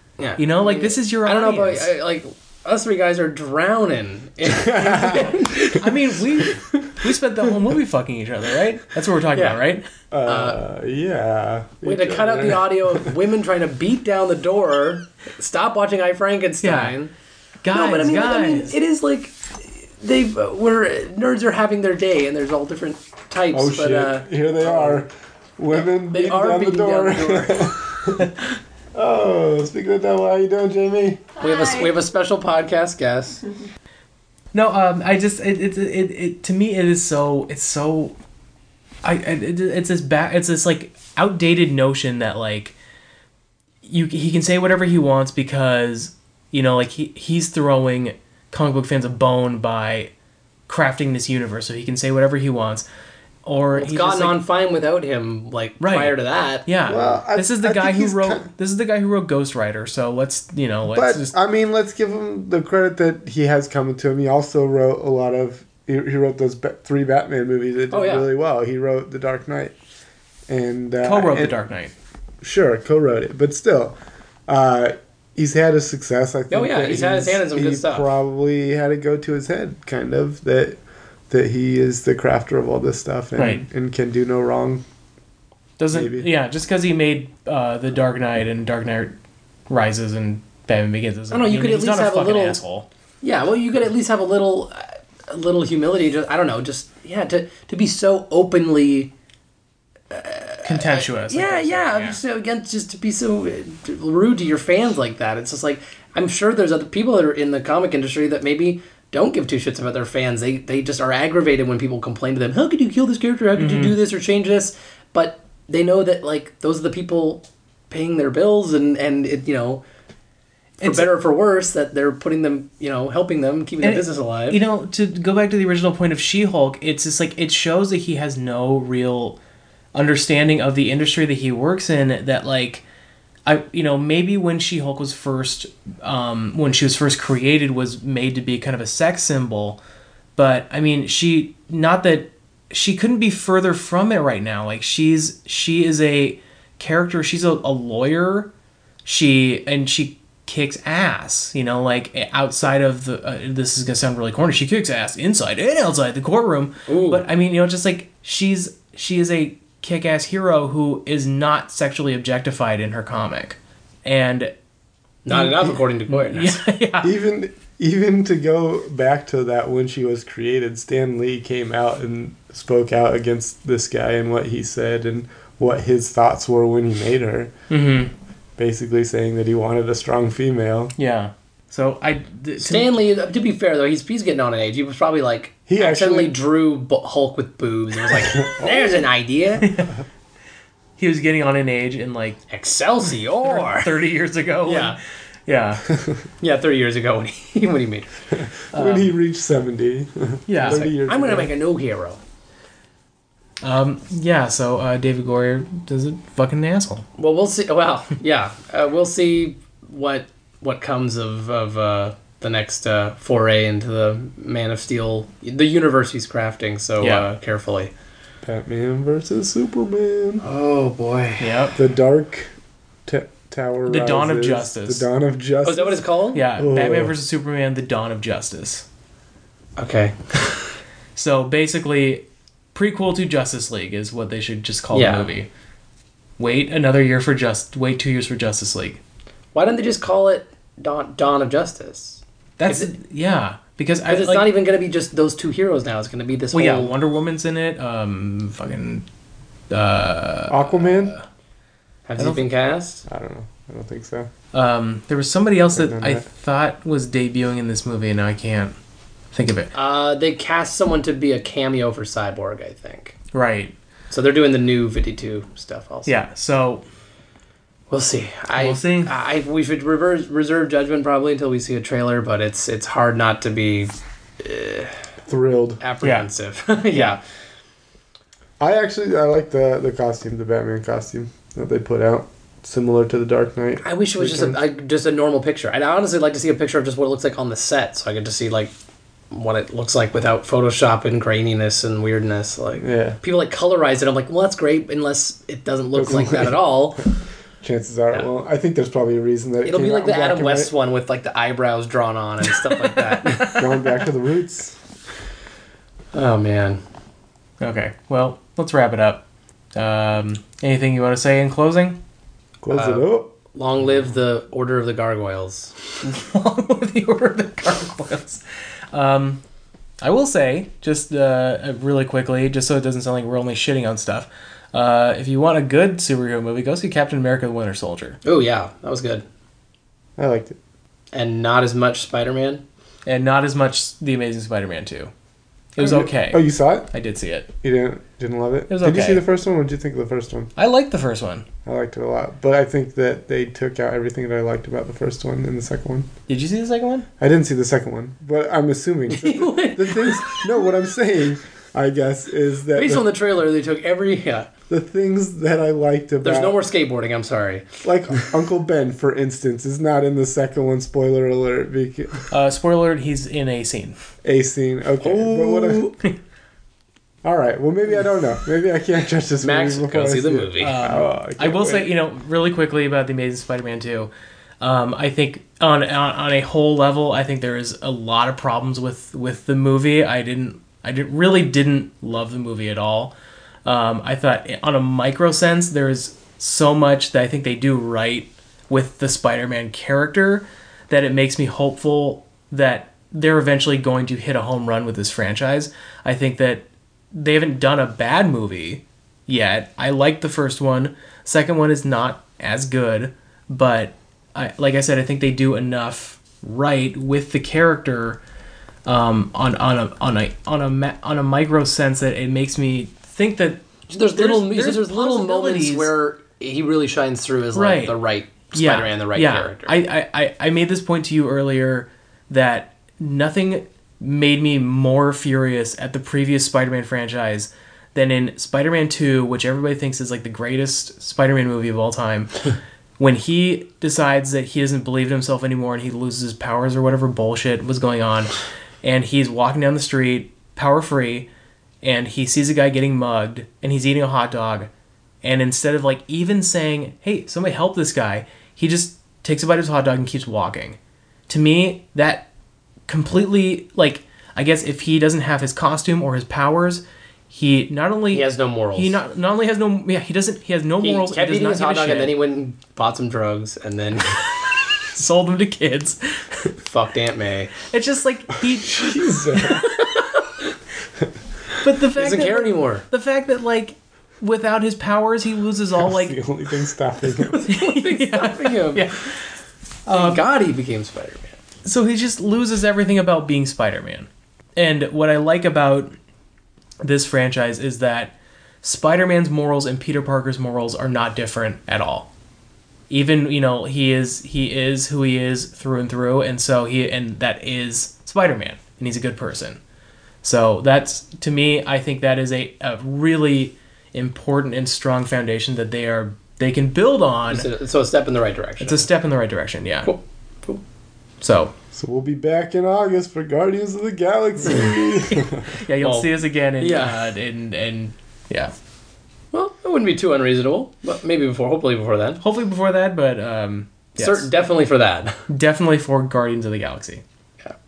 Yeah. You know, like this is your. I don't know, but audience. I, like us three guys are drowning. yeah, I mean, we we spent the whole movie fucking each other, right? That's what we're talking Yeah. about, right? Uh, yeah. we had to cut out the audio of women trying to beat down the door. Stop watching I Frankenstein. Guys, No, but I mean, guys. I mean, it is like they were nerds are having their day, and there's all different types. Oh but shit! Uh, Here they are, women they beating are down the beating door. down the door. oh, speaking of that, how you doing, Jamie? we have a we have a special podcast guest. No, um, I just it it, it it to me it is so it's so, I it, it- it's this back it's this like outdated notion that like, you he can say whatever he wants because you know like he he's throwing comic book fans a bone by crafting this universe so he can say whatever he wants, or It's he gotten just, like- on fine without him. Like Right. prior to that, Yeah, Well, I- this is the I guy think who he's wrote kin- this is the guy who wrote Ghost Rider. So let's you know let's But uh, just I mean, let's give him the credit that he has coming to him. He also wrote a lot of. He, he wrote those ba- three Batman movies that did Oh, yeah. really well. He wrote The Dark Knight, and uh, Co-wrote The and- Dark Knight. Sure, co-wrote it, but still, uh, he's had a success. I think. Oh, yeah, that he's had his hand in some good he stuff. Probably had it go to his head, kind of that that he is the crafter of all this stuff and Right. and can do no wrong. Doesn't Maybe. yeah? Just because he made uh, The Dark Knight and Dark Knight Rises and Batman Begins doesn't I don't know, you mean could at he's least not have a fucking little- asshole. Yeah, well, you could at least have a little, uh, a little humility. Just I don't know, just yeah, to to be so openly, Contemptuous. I yeah, guess. yeah, So again, just to be so uh, rude to your fans like that. It's just like I'm sure there's other people that are in the comic industry that maybe don't give two shits about their fans. They they just are aggravated when people complain to them. How could you kill this character? How could you Mm-hmm. do this or change this? But they know that like those are the people paying their bills and and it, you know. For It's- better or for worse, that they're putting them, you know, helping them, keeping And their it- business alive. You know, to go back to the original point of She-Hulk, it's just like it shows that he has no real understanding of the industry that he works in. That like, I you know maybe when She-Hulk was first, um, when she was first created, was made to be kind of a sex symbol. But I mean, she not that she couldn't be further from it right now. Like she's she is a character. She's a, a lawyer she and she kicks ass you know like outside of the uh, this is gonna sound really corny she kicks ass inside and outside the courtroom but i mean you know just like she's she is a kick-ass hero who is not sexually objectified in her comic and Not enough, according to Boyer. Even even to go back to that when she was created, Stan Lee came out and spoke out against this guy and what he said and what his thoughts were when he made her. Mhm. Mm-hmm. Basically, saying that he wanted a strong female. yeah so i th- to- Stanley, to be fair though, he's he's getting on in age. He was probably like He accidentally actually- drew bu- Hulk with boobs and was like, "There's an idea, he was getting on in age in like Excelsior!" 30 years ago when- Yeah, yeah yeah, thirty years ago when he when he made. when Uh. he reached seventy, yeah thirty years. I'm gonna ago. make a new hero. um yeah so uh david goyer is a fucking asshole Well, we'll see. Well, yeah, uh, we'll see what what comes of of uh, the next uh, foray into the Man of Steel, the universe he's crafting. So Yeah. uh, carefully. Batman versus Superman. Oh boy. yep The Dark t- Tower. The Dawn of Rises. Justice. The Dawn of Oh, Justice. is that what it's called? Yeah, Ugh. Batman vs Superman: The Dawn of Justice. Okay. So basically, prequel to Justice League is what they should just call Yeah. the movie. Wait another year for just wait two years for Justice League. Why don't they just call it Dawn, Dawn of Justice? That's yeah, because I, Because it's like, not even going to be just those two heroes now. It's going to be this well, yeah, whole. Wonder Woman's in it. Um, fucking Aquaman? Has I he don't been cast? I don't know. I don't think so. um, there was somebody else that Wait a I minute. thought was debuting in this movie, and now I can't think of it. Uh, they cast someone to be a cameo for Cyborg, I think. Right? So they're doing the new 52 stuff also. Yeah. So We'll see. I, We'll see. I, we should reverse, reserve judgment probably until we see a trailer, but it's it's hard not to be Thrilled. apprehensive. Yeah. I actually I like the the costume, the Batman costume that they put out, similar to the Dark Knight. I wish it was just a, I, just a normal picture. I'd honestly like to see a picture of just what it looks like on the set so I could just see like what it looks like without Photoshop and graininess and weirdness. Like, Yeah, people like colorize it. I'm like, well, that's great, unless it doesn't look Doesn't like that look- at all. chances are. Yeah. Well, I think there's probably a reason that it It'll came be out like in the black Adam and West white, one with like the eyebrows drawn on and stuff like that. going back to the roots. oh man, okay. Well, let's wrap it up. Um, anything you want to say in closing? Close it Uh, up. long live the Order of the Gargoyles. along with the Order of the Gargoyles. Um, I will say, just uh, really quickly, just so it doesn't sound like we're only shitting on stuff, uh, if you want a good superhero movie, go see Captain America the Winter Soldier. Oh yeah, that was good. I liked it. And not as much Spider-Man. And not as much The Amazing Spider Man 2. It was Oh, okay. you saw it? I did see it. You didn't didn't love it? was Did you okay. see the first one? What did you think of the first one? I liked the first one. I liked it a lot, but I think that they took out everything that I liked about the first one and the second one. Did you see the second one? I didn't see the second one, but I'm assuming the, the things. No, what I'm saying, I guess, is that Based on the, the trailer, they took every. Yeah, the things that I liked about, there's no more skateboarding. I'm sorry. like Uncle Ben, for instance, is not in the second one. Spoiler alert! Because, Uh, spoiler alert, he's in a scene. a scene. Okay, but what I, All right. Well, maybe I don't know. Maybe I can't judge this Max, movie. go before I see the it. movie. Uh, Oh, I, Um, I can't will wait. say, you know, really quickly about the Amazing Spider-Man two. Um, I think on, on on a whole level, I think there is a lot of problems with with the movie. I didn't, I didn't really didn't love the movie at all. Um, I thought on a micro sense, there is so much that I think they do right with the Spider-Man character that it makes me hopeful that they're eventually going to hit a home run with this franchise. I think that they haven't done a bad movie yet. I liked the first one. Second one is not as good, but I, like I said, I think they do enough right with the character um, on on a on a on a ma- on a micro sense that it makes me think that there's little there's- there's, there's, there's little moments possibilities. where he really shines through as Right. like the right Spider-Man, the right character. I, I, I, I made this point to you earlier that nothing made me more furious at the previous Spider-Man franchise than in Spider-Man 2, which everybody thinks is like the greatest Spider-Man movie of all time. when he decides that he doesn't believe in himself anymore and he loses his powers or whatever bullshit was going on, and he's walking down the street, power free, and he sees a guy getting mugged and he's eating a hot dog and instead of like even saying, "Hey, somebody help this guy," he just takes a bite of his hot dog and keeps walking. To me, that completely like I guess if he doesn't have his costume or his powers, he not only he has no morals. he not not only has no yeah he doesn't he has no He morals. he kept does eating not his hot give a dog and then he shit, went and bought some drugs and then sold them to kids. fucked Aunt May. It's just like he, Jesus. but the fact Doesn't that care anymore. the fact that like without his powers he loses all like like the only thing stopping him. Fucking him. Yeah. Um, Thank God he became Spider-Man. so he just loses everything about being Spider-Man. And what I like about this franchise is that Spider-Man's morals and Peter Parker's morals are not different at all. Even, you know, he is he is who he is through and through and so he and that is Spider-Man and he's a good person. So that's to me I think that is a, a really important and strong foundation that they are they can build on. It's a- So a step in the right direction. It's a step in the right direction, yeah. Cool. Cool. So, So we'll be back in August for Guardians of the Galaxy. Yeah, you'll Well, see us again in yeah. uh, in and yeah. well, it wouldn't be too unreasonable, but maybe before, hopefully before then. Hopefully before that, but um, yes. Certain, definitely for that. definitely for Guardians of the Galaxy. Yeah.